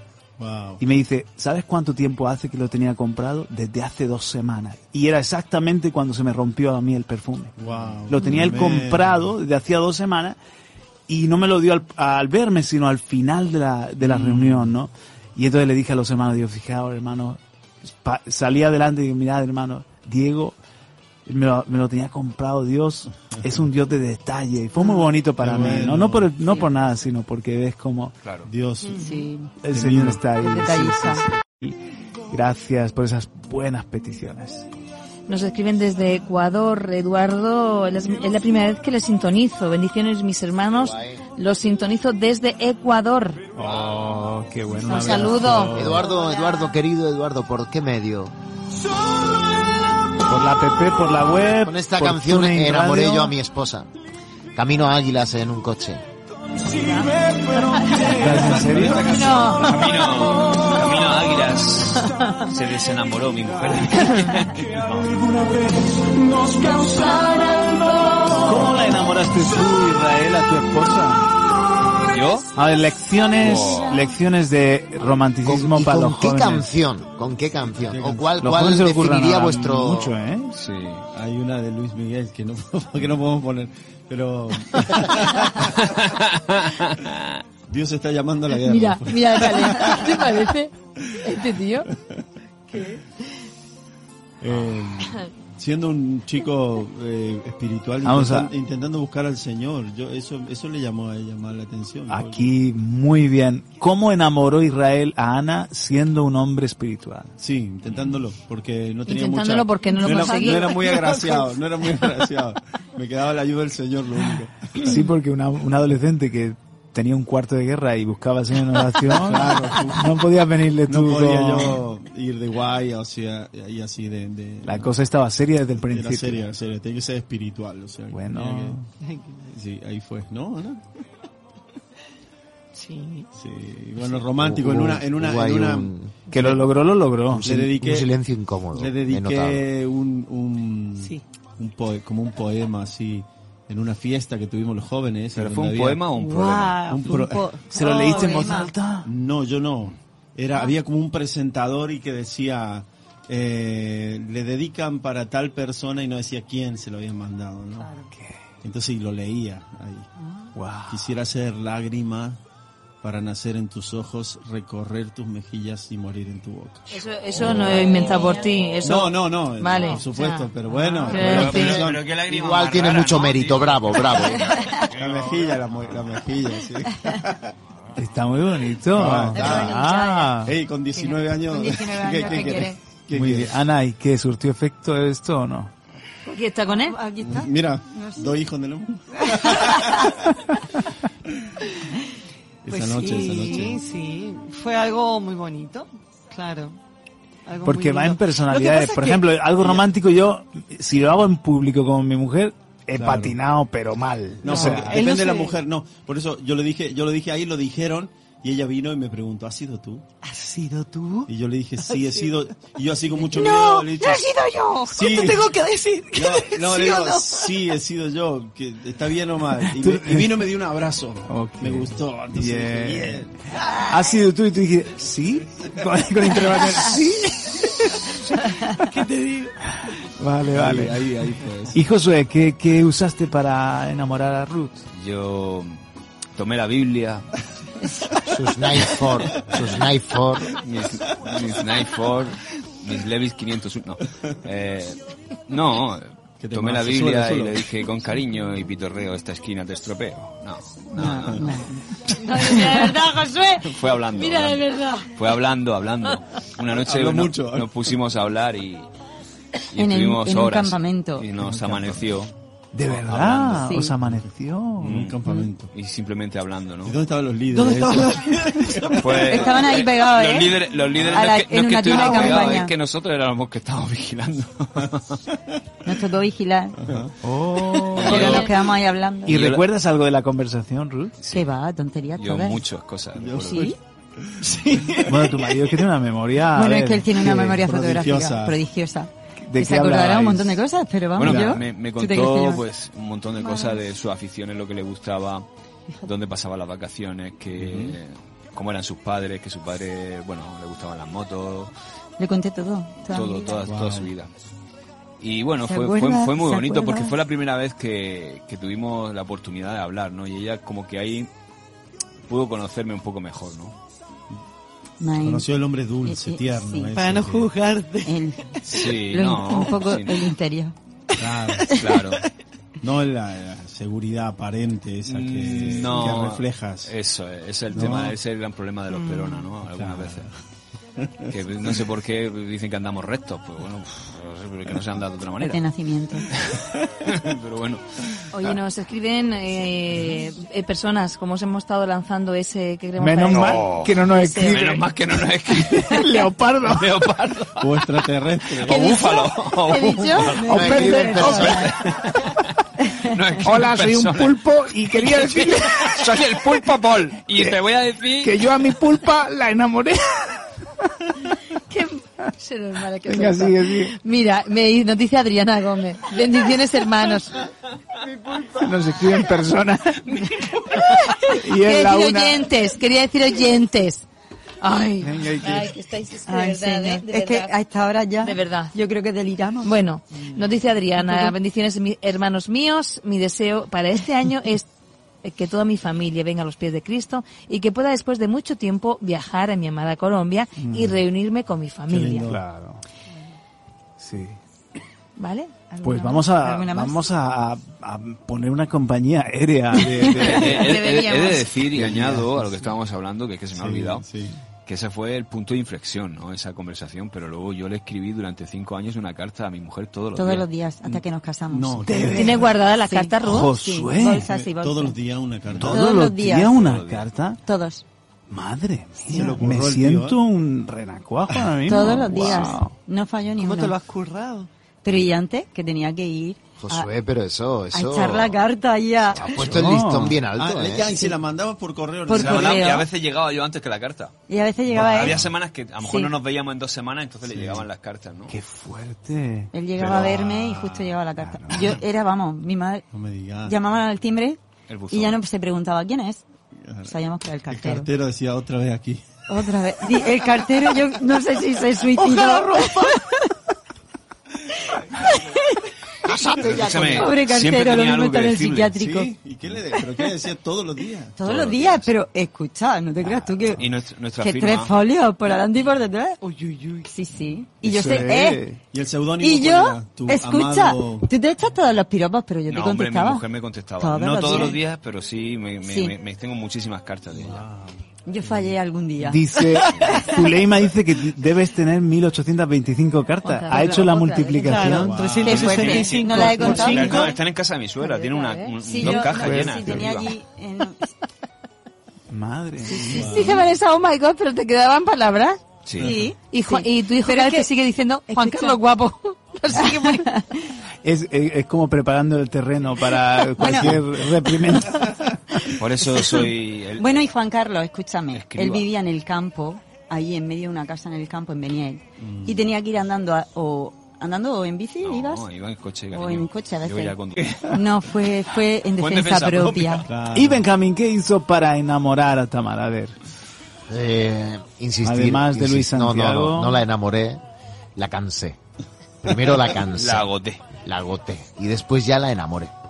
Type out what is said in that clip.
Wow. Y me dice, ¿sabes cuánto tiempo hace que lo tenía comprado? Desde hace dos semanas. Y era exactamente cuando se me rompió a mí el perfume. Wow. Lo tenía él Mm, Man. comprado desde hacía dos semanas y no me lo dio al, al verme, sino al final de la, de la reunión, ¿no? Y entonces le dije a los hermanos, digo, fijaos, hermano, pa- salí adelante y digo, mirad, hermano, Diego me lo, me lo tenía comprado Dios, es un Dios de detalle. Y fue muy bonito para mí, ¿no? No por, el- no por nada, sino porque ves como Dios. Sí. el Señor está ahí. Detallista. Sí, sí, sí. Gracias por esas buenas peticiones. Nos escriben desde Ecuador, Eduardo, es es la primera vez que les sintonizo. Bendiciones, mis hermanos. Los sintonizo desde Ecuador. Oh, qué bueno. Un saludo. Eduardo, Eduardo, querido Eduardo, ¿por qué medio? Por la app, por la web. Con esta por canción TuneIn enamoré Radio. yo a mi esposa. Camino a Águilas en un coche. ¿En serio? Camino, camino a Águilas. Se desenamoró mi mujer. ¿Cómo la enamoraste tú, Israel, a tu esposa? ¿Yo? A ver, lecciones, Wow. lecciones de romanticismo ¿Y para con los qué jóvenes. canción? ¿Con qué canción? ¿O cuál, Los cuál jóvenes se lo curran definiría ahora vuestro... mucho, ¿eh? Sí. Hay una de Luis Miguel que no, que no podemos poner, pero... Dios está llamando a la guerra. Mira, mira, dale. ¿Qué te parece? Este tío. Eh, siendo un chico eh, espiritual, Vamos intentan- a- intentando buscar al Señor, yo eso eso le llamó a ella más la atención. Aquí, muy bien. ¿Cómo enamoró Israel a Ana siendo un hombre espiritual? Sí, intentándolo, porque no tenía Intentándolo mucha... porque no lo era- conseguí. no era muy agraciado, no era muy agraciado. Me quedaba la ayuda del Señor, lo único. Sí, porque una, un adolescente que tenía un cuarto de guerra y buscaba al Señor en oración, Claro, no podía venirle tú No podía con- yo ir de guay, o sea, y así de... de La cosa estaba seria desde el era principio. seria, era seria, tenía que ser espiritual, o sea. Bueno. tenía que- sí, ahí fue, ¿no, Ana? Sí. Sí, y bueno, romántico, en Hubo- una... En una, hubo ahí en una un- Que lo logró, lo logró. le dediqué, un silencio incómodo. Le he notado. dediqué un, un, Sí. un poe- como un poema así en una fiesta que tuvimos los jóvenes. ¿Pero en fue un donde había- poema o un problema? Guau, Un pro- po- ¿Se lo leíste en voz poema. alta? No, yo no. Era, había como un presentador y que decía, eh, le dedican para tal persona y no decía quién se lo habían mandado, ¿no? Entonces, y lo leía ahí. Guau. Quisiera ser lágrima para nacer en tus ojos, recorrer tus mejillas y morir en tu boca. Eso, eso no he inventado por ti. No, Eso, no, no, Vale. por supuesto, Ah. pero bueno. Quiero pero- decir- pero- qué lágrima Igual más tiene rara, mucho ¿no, mérito, tío? bravo, bravo. La mejilla, la, mo- la mejilla, sí. Está muy bonito. Ah, Ah. Ey, con 19 años. Con 19 años, ¿qué quieres? Eh, ¿Qué Muy bien. quieres? Ana, ¿y qué? ¿Surtió efecto esto o no? ¿Aquí está con él? Aquí está. Mira, dos hijos en el hombro. Pues esa noche, sí, esa noche. sí. Fue algo muy bonito, claro. Algo Porque muy va en lindo. Lo que personalidades. pasa Por es que- ejemplo, algo romántico yo, si lo hago en público con mi mujer, he Claro. patinado, pero mal. No, o sea, porque él no depende de la se- mujer, no. Por eso yo lo dije, yo lo dije ahí, lo dijeron y ella vino y me preguntó, ¿has sido tú? ¿Has sido tú? Y yo le dije, sí, he sido. Y yo así con mucho miedo le he dicho, yo! Sí. ¿Cuánto tengo que decir? ¿Que no, no, sí le digo, o no? sí, he sido yo, que está bien o mal. Y, me- y vino y me dio un abrazo. Ok. Me gustó. Entonces Bien. dije, bien. has sido tú y tú dije, ¿sí? Con, con interrogación, ¿sí? ¿Qué te digo? Vale, Ahí, vale. ahí, ahí fue. Y Josué, ¿qué, qué usaste para enamorar a Ruth? Yo tomé la Biblia, Sus Knife for, sus Knife for. mis, mis Nightfall, mis Levis 500. No, Eh, no ¿Qué te tomé la pasa? Solo, Biblia y solo. le dije con cariño y pitorreo, esta esquina te estropeo. No, no, no, no. No, mira, de verdad, Josué. Fue hablando. Mira, de hablando. verdad. Fue hablando, hablando. Una noche Habló no- mucho. nos pusimos a hablar y, y En el- estuvimos en un horas. campamento. Y nos amaneció. De verdad, Sí. os amaneció. En un campamento. Y simplemente hablando, ¿no? ¿Y dónde estaban los líderes? ¿Dónde estaban Esos- los líderes? Fue- Estaban ahí pegados, Los ¿eh? líderes, los líderes A no la- es que, no en es que una tienda estuvieran de pegados, campaña. es que nosotros éramos los que estábamos vigilando. Nos tocó vigilar, Oh. pero nos quedamos ahí hablando. ¿Y Yo la- recuerdas algo de la conversación, Ruth? ¿Qué va? Tonterías Yo todas. muchas cosas. recuerdo. Pues, Sí. Bueno, tu marido es que tiene una memoria. a Bueno, ver, es que él tiene una que- memoria prodigiosa. fotográfica prodigiosa. ¿De Que se qué acordará un hablabais? montón de cosas, pero vamos, Bueno, yo. me, me ¿tú te crees que contó no? pues un montón de cosas de sus aficiones, lo que le gustaba, dónde pasaba las vacaciones, que cómo eran sus padres, que sus padres, bueno, le gustaban las motos, Le conté todo. toda mi todo, vida. toda, Guau. toda su vida. Y bueno, ¿Se fue, fue, acuerda? fue muy ¿Se bonito acuerda? porque fue la primera vez que, que tuvimos la oportunidad de hablar, ¿no? Y ella como que ahí pudo conocerme un poco mejor, ¿no? Maíz, Conoció el hombre dulce, Eh, eh, tierno. sí. ese Para no que- juzgarte. el- Sí, lo in- no. un poco sí, el interior. Claro. claro. No la, la seguridad aparente esa que, Mm, no, que reflejas. Eso, es, ese es el No. tema, ese es el gran problema de los peronas, ¿no? Algunas Claro. veces. Que no sé por qué dicen que andamos rectos, pues bueno, pff, no sé, pero que no se anda de otra De manera. nacimiento. pero bueno, Oye, nos escriben eh, eh, personas, como os hemos estado lanzando ese que queremos Menos para- mal que no nos escribe. menos más que no nos escribe Leopardo. leopardo O extraterrestre. o búfalo. o ¿Qué he dicho? No escriben personas. búfalo. No escriben Hola, soy un personas. pulpo y quería decir Soy el pulpo Paul. Y te voy a decir que yo a mi pulpa la enamoré. Qué se nos mala que Venga, soy. sigue, sigue. Mira, me nos dice Adriana Gómez. Bendiciones, hermanos. Nos escriben personas. Y Quería es la decir una. oyentes, quería decir oyentes. Ay, Venga, ¿y qué? ay, que estáis es que de Ay, verdad, señor. ¿eh? De es que verdad. a esta hora ya. De verdad. Yo creo que deliramos. Bueno, nos dice Adriana, bendiciones mi- hermanos míos, mi deseo para este año es eh, que toda mi familia venga a los pies de Cristo y que pueda después de mucho tiempo viajar a mi amada Colombia y reunirme con mi familia. lindo. Claro. Sí. ¿Vale? ¿Alguna Pues más? vamos a ¿Alguna más? vamos a, a- a poner una compañía aérea de- de- He- he- he- he- He Deberíamos. de decir y añado a lo que estábamos hablando, que es que se me ha olvidado, sí. que ese fue el punto de inflexión, ¿no? Esa conversación, pero luego yo le escribí durante cinco años una carta a mi mujer todos los Todos días. los días hasta que nos casamos. No, ¿Tienes guardadas las Sí. cartas, Ruth? Josué. Sí, bolsas y bolsas. todos los días una carta. todos, Todos los los días. días una Todos los días. carta. Todos. Madre Se mía, le ocurrió me al tío, siento ¿eh? un renacuajo ahora mismo. Todos los días. Wow. No falló ni ¿Cómo te lo uno. has currado? Pero y antes, que tenía que ir Josué, Eh, pero eso, a, eso. echar la carta ya. Ha puesto el No. listón bien Ah, alto, ¿eh? ya, y se la mandaba por correo. Por Se la mandaba- correo. y a veces llegaba yo antes que la carta. Y a veces llegaba él. Había semanas que a lo mejor Sí. no nos veíamos en dos semanas, entonces le llegaban las cartas, ¿no? Qué fuerte. Él llegaba a verme y justo llegaba la carta. Yo era, vamos, mi madre No me digas. llamaba al timbre El buzón. y ya no se preguntaba quién es. Sabíamos que era el El cartero. cartero decía otra vez aquí. Otra vez. Di- El cartero, yo no sé si se suicidó. Pero escúchame, Pobre siempre cartero, lo tenía mismo algo está que en el decirle. psiquiátrico. Sí, ¿y qué le de- ¿Pero qué decía todos los días? Todos, los días, pero escucha, no te creas tú que, Y nuestra, nuestra que firma. tres folios por adelante y por detrás. Uy, uy, uy. Sí, sí. Y yo Eso sé, es. eh, Y el seudónimo. Y cuál yo, era? Tu escucha, amado- tú te echas todos los piropos, pero yo te no, hombre, mi contestaba. mujer me contestaba. Todos no los todos días. los días, pero sí, me, me- Sí. me- me- tengo muchísimas cartas de ella. Yo fallé algún día. Dice, Zuleima dice que debes tener 1825 cartas. Otra, ha hecho la otra, multiplicación. Claro, Qué fuerte. 365. No la he contado. Sí, ¿Cinco? no, están en casa de mi suegra, tiene una, un- Sí, dos yo- cajas no, llenas. sí, de tenía arriba. allí. eh, no, Madre mía. Dije, Vanessa, oh my god, pero te quedaban palabras. Sí. sí. Y, Ju- Sí. y tu hijo Pero cada es vez te que- sigue diciendo, Juan escucha. Carlos guapo. Lo sigue poniendo. Es, es, es como preparando el terreno para cualquier reprimenda. Por eso soy el, Bueno, y Juan Carlos, escúchame. Escriba. Él vivía en el campo, ahí en medio de una casa en el campo, en Beniel. Mm. Y tenía que ir andando a- o andando o en bici, No, ibas. iba en coche, O cariño. en coche a Yo veces. ya conducía. No, fue, fue en Fue en defensa, defensa propia. propia. Claro. Y Benjamín, ¿qué hizo para enamorar a Tamara? A ver. Eh, insistir. Además de Luis insist- no, no, Santiago. no, no la enamoré, la cansé. Primero la cansé, La agoté. la agoté. Y después ya la enamoré.